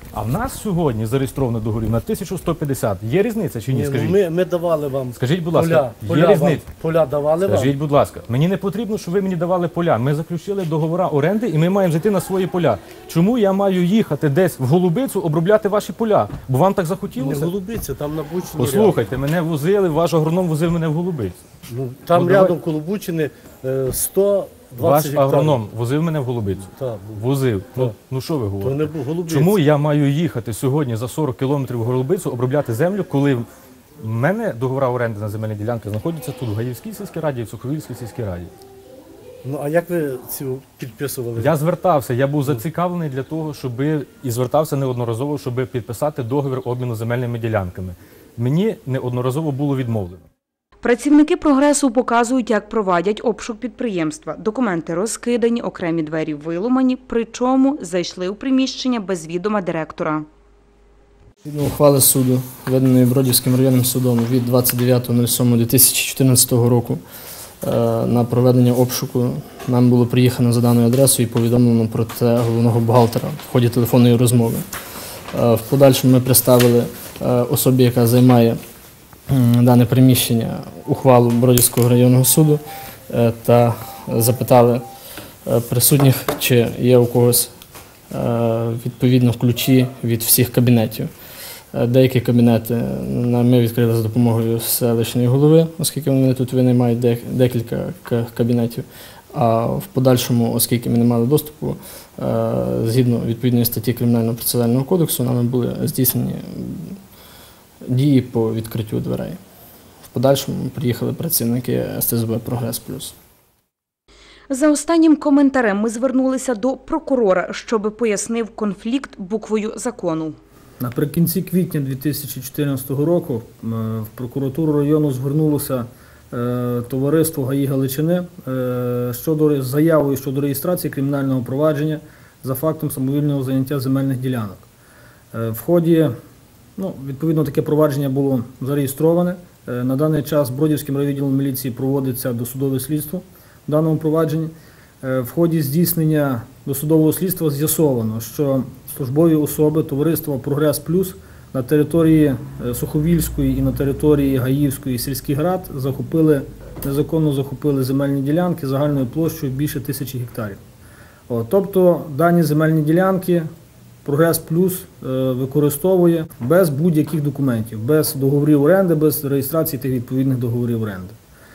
А в нас сьогодні зареєстровано договорів на 1150. Є різниця чи ні? Ні, ну, Скажіть. ми, ми давали вам Скажіть, будь ласка, поля, є поля, вам, різниця? поля давали Скажіть, вам. будь ласка, мені не потрібно, щоб ви мені давали поля. Ми заключили договори оренди і ми маємо зайти на свої поля. Чому я маю їхати десь в Голубицю обробляти ваші поля? Бо вам так Не захотілося? голубиці, там на Бучині. Послухайте, мене возили, ваш агроном возив мене в Голубицю. Ну, там рядом коло Бучини е, 120 Ваш гектарів. агроном возив мене в Голубицю. Так, був. Возив. Ну, Так. ну що ви То говорите? не був голубиці. Чому я маю їхати сьогодні за 40 кілометрів в Голубицю обробляти землю, коли в мене договора оренди на земельні ділянки знаходяться тут, в Гаївській сільській раді і в Суховільській сільській раді? Ну, а як ви цю підписували? Я звертався, я був зацікавлений для того, щоб і звертався неодноразово, щоб підписати договір обміну земельними ділянками. Мені неодноразово було відмовлено. Працівники прогресу показують, як проводять обшук підприємства. Документи розкидані, окремі двері виломані, причому зайшли у приміщення без відома директора. Згідно ухвали суду, виданої Бродівським районним судом від 29.07.2014 року е, на проведення обшуку нам було приїхано за даною адресою і повідомлено про це головного бухгалтера в ході телефонної розмови. Е, В подальшому ми представили е, особі, яка займає дане приміщення, ухвалу Бродівського районного суду е, та запитали е, присутніх, чи є у когось е, відповідно ключі від всіх кабінетів. Деякі кабінети ми відкрили за допомогою селищної голови, оскільки вони тут винаймають де- декілька кабінетів. А в подальшому, оскільки ми не мали доступу, згідно відповідної статті Кримінального процесуального кодексу, нами були здійснені дії по відкриттю дверей. В подальшому приїхали працівники СТСБ Прогрес Плюс. За останнім коментарем ми звернулися до прокурора, щоб пояснив конфлікт буквою закону. Наприкінці квітня 2014 року е, в прокуратуру району звернулося е, товариство ГАІ Галичини е, щодо заявою щодо реєстрації кримінального провадження за фактом самовільного заняття земельних ділянок. В ході, ну, відповідно, таке провадження було зареєстроване. Е, На даний час Бродівським райвідділом міліції проводиться досудове слідство в даному провадженні. Е, В ході здійснення досудового слідства з'ясовано, що службові особи товариства Прогрес Плюс на території е, Суховільської і на території Гаївської сільських рад захопили незаконно захопили земельні ділянки загальною площею більше тисячі гектарів. От, тобто дані земельні ділянки Прогрес Плюс е, використовує без будь-яких документів, без договорів оренди, без реєстрації тих відповідних договорів оренди.